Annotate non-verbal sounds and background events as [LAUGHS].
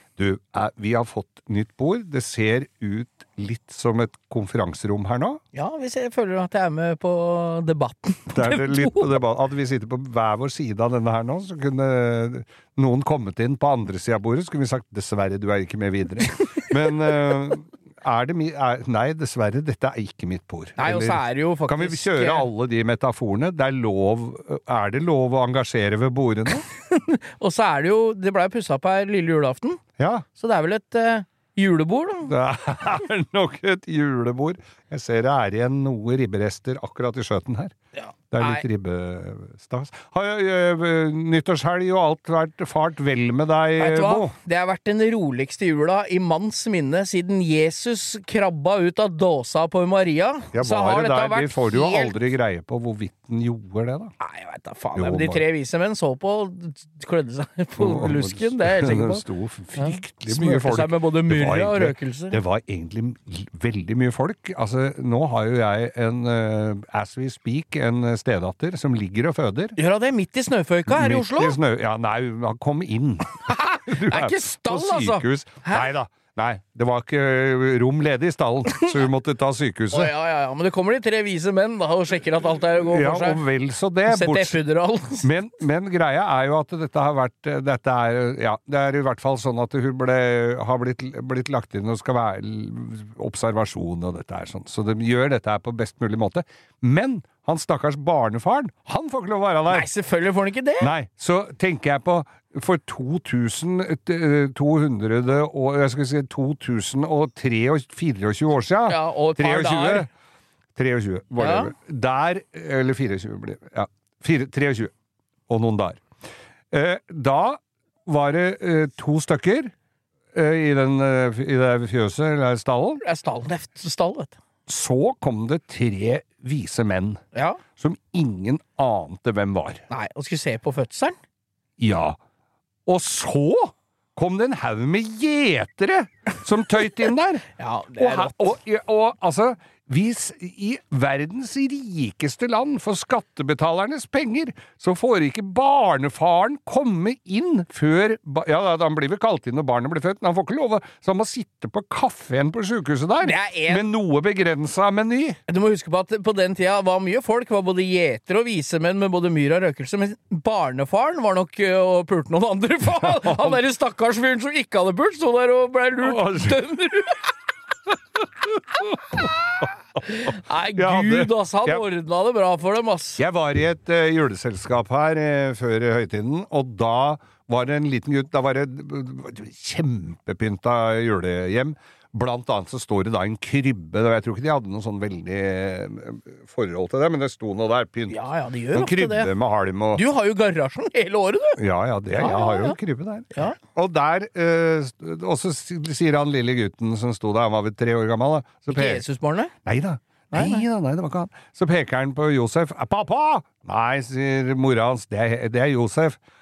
Du, eh, vi har fått nytt bord. Det ser ut litt som et konferanserom her nå. Ja, hvis jeg føler at jeg er med på debatten. [LAUGHS] Det er det litt på debatt. At vi sitter på hver vår side av denne her nå, så kunne noen kommet inn på andre sida av bordet, så kunne vi sagt dessverre, du er ikke med videre. [LAUGHS] Men eh, er det. Er, nei, dessverre, dette er ikke mitt bord. Nei, og så er det jo faktisk Kan vi kjøre alle de metaforene? Det er lov Er det lov å engasjere ved bordene? [LAUGHS] Og så er det jo Det blei pussa opp her lille julaften, Ja. så det er vel et uh, julebord, da. Det er nok et julebord. Jeg ser det er igjen noe ribberester akkurat i skjøten her. Ja. Det er litt ribbestas. Har nyttårshelg og alt vært fart vel med deg? Bo? Det har vært den roligste jula i manns minne siden Jesus krabba ut av dåsa på Maria. Ja, så har dette der? Vi vært får jo helt aldri greie på hvorvidt den gjorde det, da. Nei, jeg veit da faen. Jo, men de tre vise menn så på og klødde seg [LAUGHS] på lusken. Det er jeg helt sikker [LAUGHS] Det på. sto fryktelig mye Smurte seg med både Det myrra og egentlig- Det var egentlig veldig mye folk. Altså, nå har jo jeg en, uh, as we speak, en stedatter som ligger og føder. Gjør hun det midt i snøføyka her i Oslo? Oslo? snø... Ja, nei, kom inn. Du [LAUGHS] Det er ikke stall, altså. Nei da. Nei, det var ikke rom ledig i stallen, [LAUGHS] så hun måtte ta sykehuset. Å, ja, ja, ja. Men det kommer de tre vise menn da og sjekker at alt er går Ja, for seg. og vel så det. bortsett. borts- [LAUGHS] Men, men greia er jo at dette har vært Dette er Ja, det er i hvert fall sånn at hun ble, har blitt, blitt lagt inn og skal være observasjon og dette er sånn. Så de gjør dette her på best mulig måte. Men han stakkars barnefaren, han får ikke lov å være der! Nei, selvfølgelig får han ikke det! Nei, så tenker jeg på for 2200 og jeg skal si 2024 år siden Ja, og et par 23, dager. 23, whatever. Der Eller 24 blir det. Ja. Fire- 23 og noen dager. Eh, da var det eh, to stykker eh, i, den, eh, i det fjøset, eller stallen. Det stall, er stall, vet du. Så kom det tre vise menn Ja. som ingen ante hvem var. Nei, og skulle se på fødselen? Ja. Og så kom det en haug med gjetere som tøyt inn der. [LAUGHS] Ja, det er Og, og, og, og altså hvis i verdens rikeste land for skattebetalernes penger, så får ikke barnefaren komme inn før Ja, han blir vel kalt inn når barnet blir født, men han får ikke lov Så han må sitte på kafeen på sjukehuset der, er en- med noe begrensa meny. Du må huske på at på den tida var mye folk, var både gjetere og visemenn med både myr og røkelse, men barnefaren var nok og pulte noen andre. [LAUGHS] faen. Han derre stakkars fyren som ikke hadde pult, sto der og ble lurt dømmer. [LAUGHS] [LAUGHS] Nei, [LAUGHS] gud, altså. han jeg- ordna det bra for dem, ass. Jeg var i et uh, juleselskap her uh, før høytiden, og da var det en liten gutt Da var det et kjempepynta julehjem Blant annet så står det da en krybbe, jeg tror ikke de hadde noe sånn veldig eh, forhold til det, men det sto noe der, pynt. Ja ja, de gjør Noen krybbe det. med halm og Du har jo garasjen hele året, du! Ja ja, det, Ja, jeg har jo en krybbe der. Ja. Og der eh, Og så sier han lille gutten som sto der, han var vel tre år gammel, da. Så Ikke Jesusbarnet? Nei da. Nei, Nei, nei. nei, det var ikke han. Så peker han på Josef. «Eh, 'Pappa!' Nei, sier mora hans. Det er, det er Josef.